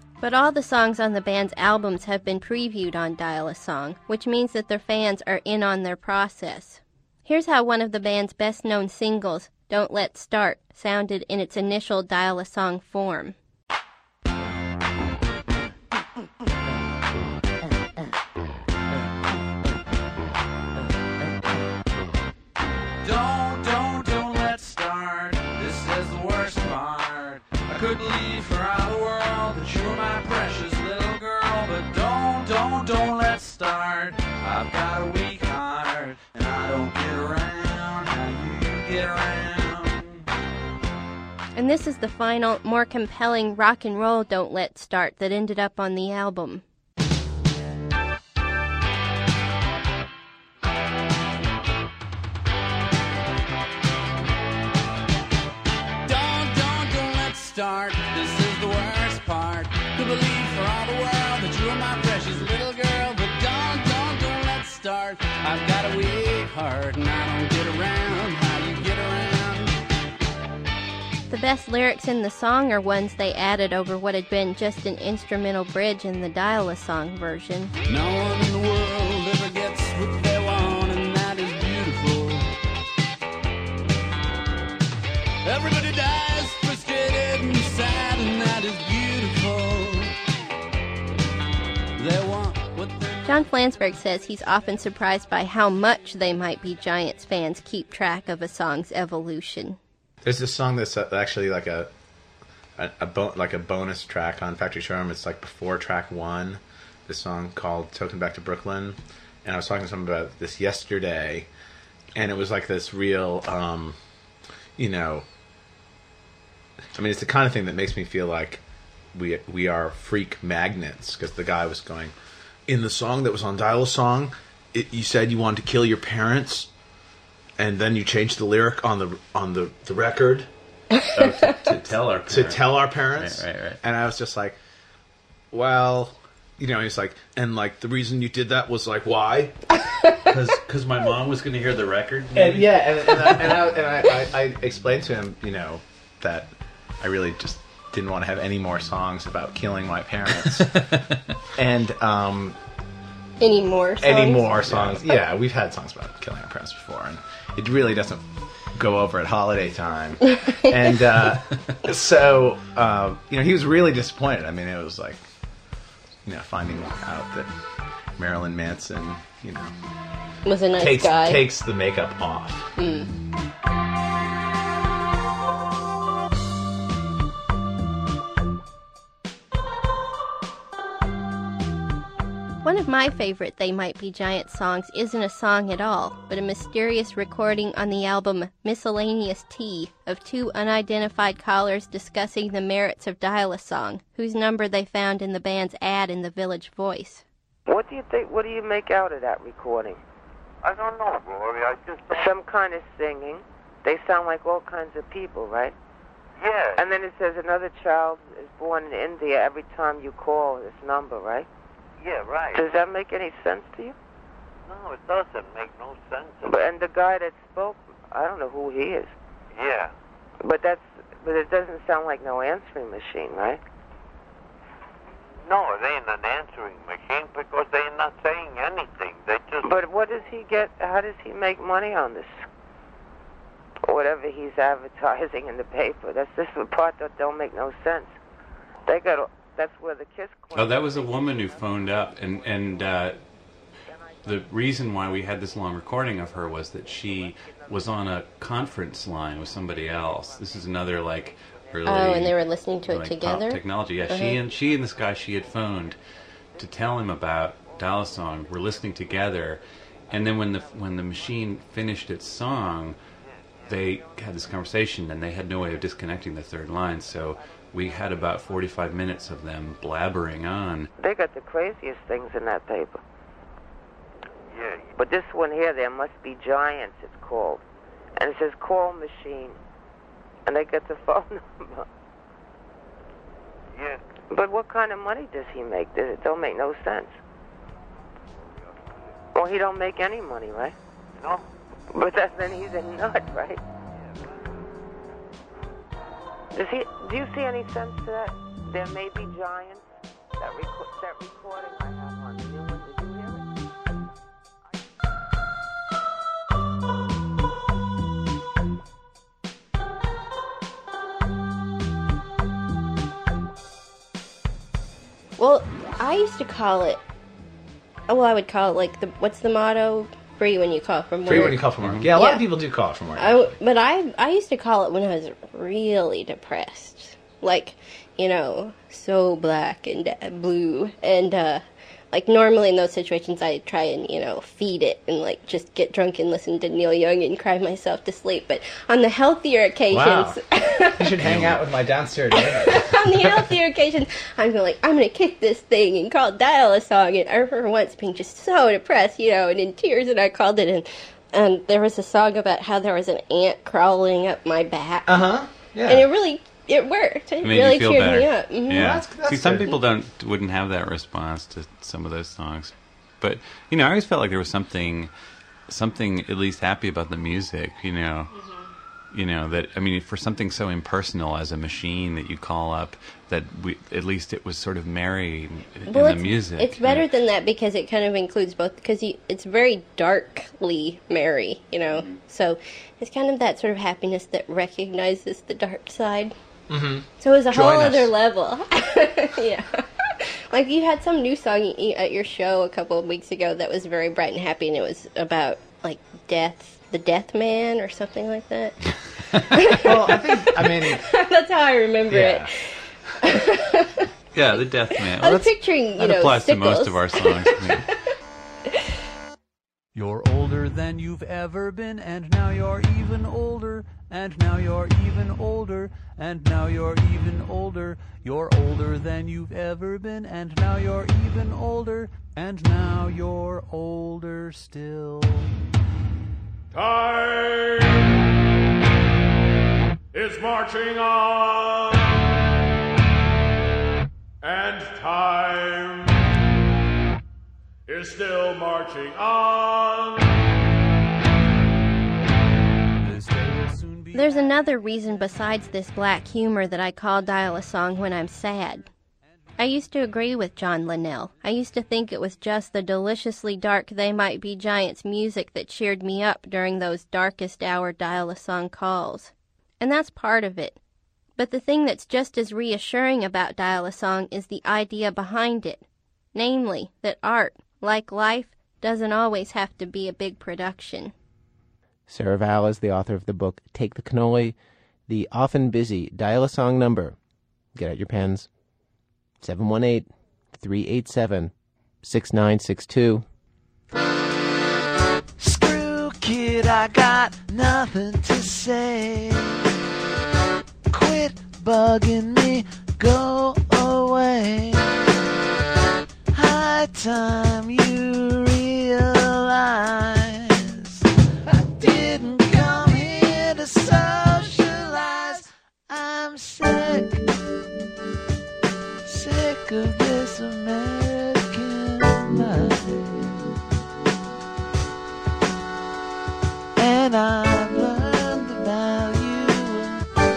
But all the songs on the band's albums have been previewed on Dial a Song, which means that their fans are in on their process. Here's how one of the band's best known singles, Don't Let's Start, sounded in its initial Dial a Song form. Could believe for all the world that you're my precious little girl. But don't, don't, don't let's start. I've got a weak heart, and I don't get around how you get around. And this is the final, more compelling rock and roll Don't Let Start that ended up on the album. Start. This is the worst part. To believe for all the world that you're my precious little girl. But don't, don't, don't let's start. I've got a weak heart, and I don't get around how you get around. The best lyrics in the song are ones they added over what had been just an instrumental bridge in the Dial a Song version. No one in the world John Flansburgh says he's often surprised by how much They Might Be Giants fans keep track of a song's evolution. There's this song that's actually like a a, a bo- like a bonus track on Factory Showroom. It's like before track one. This song called "Token Back to Brooklyn," and I was talking to someone about this yesterday, and it was like this real, um, you know. I mean, it's the kind of thing that makes me feel like we we are freak magnets because the guy was going in the song that was on Dial a Song. It, you said you wanted to kill your parents and then you changed the lyric on the on the, the record oh, to, to tell our to parents. tell our parents. Right, right, right. And I was just like, well, you know, he's like, and like the reason you did that was like, why? Because my mom was going to hear the record. And yeah, and, and, I, and, I, and I, I, I explained to him, you know, that I really just didn't want to have any more songs about killing my parents. and um, Any more songs? any more songs. Yeah, we've had songs about killing our parents before, and it really doesn't go over at holiday time. and uh, so, uh, you know, he was really disappointed. I mean, it was like, you know, finding out that Marilyn Manson, you know, Was a nice takes guy. takes the makeup off. Hmm. Of my favorite They Might Be Giant songs isn't a song at all, but a mysterious recording on the album Miscellaneous T of two unidentified callers discussing the merits of Dial a Song, whose number they found in the band's ad in the Village Voice. What do you think? What do you make out of that recording? I don't know, Glory. I just Some kind of singing. They sound like all kinds of people, right? Yeah. And then it says another child is born in India every time you call this number, right? Yeah, right. Does that make any sense to you? No, it doesn't make no sense. But, and the guy that spoke, I don't know who he is. Yeah. But that's, but it doesn't sound like no answering machine, right? No, it ain't an answering machine because they're not saying anything. They just. But what does he get? How does he make money on this? Whatever he's advertising in the paper. That's this the part that don't make no sense. They got. That's where the kiss. Oh, that was a woman who phoned up, and and uh, the reason why we had this long recording of her was that she was on a conference line with somebody else. This is another like early. Oh, and they were listening to it together? Pop technology. Yeah, Uh-huh. she and she and this guy she had phoned to tell him about Dial a Song. Were listening together, and then when the when the machine finished its song, they had this conversation, and they had no way of disconnecting the third line. So we had about forty five minutes of them blabbering on. They got the craziest things in that paper. Yeah. But this one here, there must be giants. It's called, and it says call machine, and I get the phone number. Yeah. But what kind of money does he make? It don't make no sense? Well, he don't make any money, right? No. But that, then he's a nut, right? Does he? Do you see any sense to that? There may be giants. That, reco- that recording I have on the new one. Did you hear it? Well, I used to call it. Well, I would call it like the what's the motto? Free when you call from work. Free when you call from work. Yeah, a lot Yeah. of people do call from work. I, but I I used to call it when I was really depressed, like you know, so black and blue, and uh, like normally in those situations I try and you know feed it and like just get drunk and listen to Neil Young and cry myself to sleep. But on the healthier occasions, Wow. you should hang out with my downstairs neighbor. on the healthier occasions, I'm gonna like I'm gonna kick this thing and call dial a song. And I remember once being just so depressed, you know, and in tears, and I called it, and and there was a song about how there was an ant crawling up my back. Uh huh. Yeah. And it really it worked. It It made really you feel cheered better. me up. Mhm. Yeah. See, some people don't wouldn't have that response to some of those songs, but you know, I always felt like there was something, something at least happy about the music. You know, Mm-hmm. you know that I mean, for something so impersonal as a machine that you call up, that we at least it was sort of merry in the music. it's better than that because it kind of includes both. Because it's very darkly merry, you know. Mm-hmm. So it's kind of that sort of happiness that recognizes the dark side. Mm-hmm. So it's a whole us. other level. yeah. Like you had some new song at your show a couple of weeks ago that was very bright and happy, and it was about like death, the Death Man, or something like that. well, I think I mean That's how I remember Yeah. it. yeah, the Death Man. I was picturing, you that know, applies to most of our songs. I mean, You're older than you've ever been, and now you're even older, and now you're even older, and now you're even older. You're older than you've ever been, and now you're even older, and now you're older still. Time is marching on, and time is still marching on. There's another reason besides this black humor that I call Dial a Song when I'm sad. I used to agree with John Linnell. I used to think it was just the deliciously dark They Might Be Giants music that cheered me up during those darkest hour Dial a Song calls. And that's part of it. But the thing that's just as reassuring about Dial a Song is the idea behind it. Namely, that art, like life, doesn't always have to be a big production. Sarah Vowell is the author of the book Take the Cannoli, the often busy dial a song number. Get out your pens. 718 387 6962. Screw kid, I got nothing to say. Quit bugging me, go away. Time you